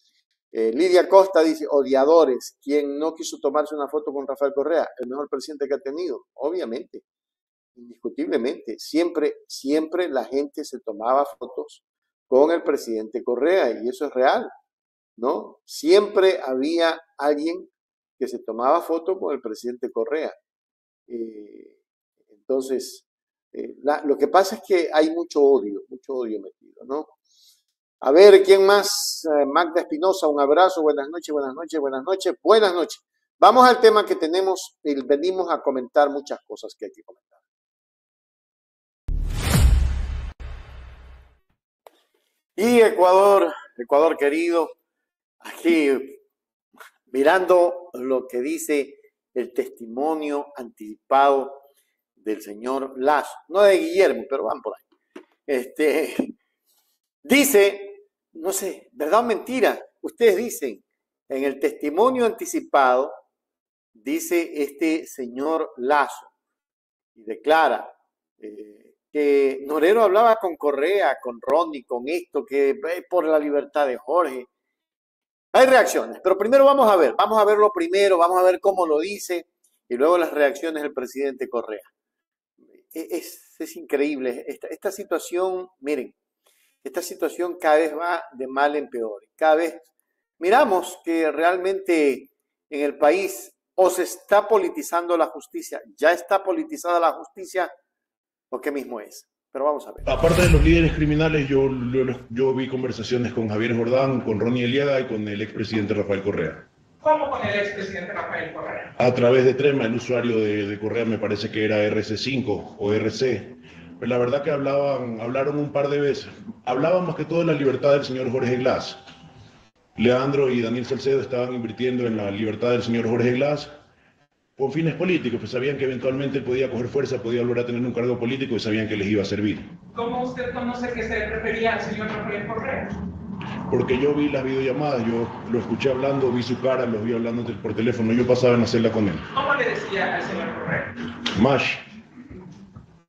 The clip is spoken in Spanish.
Eh, Lidia Costa dice, odiadores, quien no quiso tomarse una foto con Rafael Correa, el mejor presidente que ha tenido, obviamente, indiscutiblemente, siempre, siempre la gente se tomaba fotos con el presidente Correa y eso es real, ¿no? Siempre había alguien que se tomaba foto con el presidente Correa. Eh, entonces, eh, lo que pasa es que hay mucho odio, mucho odio metido, ¿no? A ver, ¿quién más? Eh, Magda Espinosa, un abrazo, buenas noches, buenas noches, buenas noches, buenas noches. Vamos al tema que tenemos y venimos a comentar muchas cosas que hay que comentar. Y Ecuador, Ecuador querido, aquí mirando lo que dice el testimonio anticipado del señor Lazo, no de Guillermo, pero van por ahí. Este, dice no sé, verdad o mentira, ustedes dicen, en el testimonio anticipado, dice este señor Lazo, y declara eh, que Norero hablaba con Correa, con Ronnie, con esto, que por la libertad de Jorge. Hay reacciones, pero primero vamos a ver, vamos a verlo primero, vamos a ver cómo lo dice, y luego las reacciones del presidente Correa. E-, es, es increíble, esta, esta situación, miren, esta situación cada vez va de mal en peor. Cada vez miramos que realmente en el país o se está politizando la justicia, ya está politizada la justicia, o qué mismo es. Pero vamos a ver. Aparte de los líderes criminales, yo, yo, vi conversaciones con Javier Jordán, con Ronnie Eliaga y con el expresidente Rafael Correa. ¿Cómo con el expresidente Rafael Correa? A través de Trema, el usuario de, de Correa me parece que era RC5 o RC. Pues la verdad que hablaban, hablaron un par de veces. Hablaban más que todo de la libertad del señor Jorge Glass. Leandro y Daniel Salcedo estaban invirtiendo en la libertad del señor Jorge Glass con fines políticos, pues sabían que eventualmente podía coger fuerza, podía volver a tener un cargo político y sabían que les iba a servir. ¿Cómo usted conoce que se refería al señor Rafael Correa? Porque yo vi las videollamadas, yo lo escuché hablando, vi su cara, los vi hablando por teléfono, yo pasaba en hacerla con él. ¿Cómo le decía al señor Correa? Mash.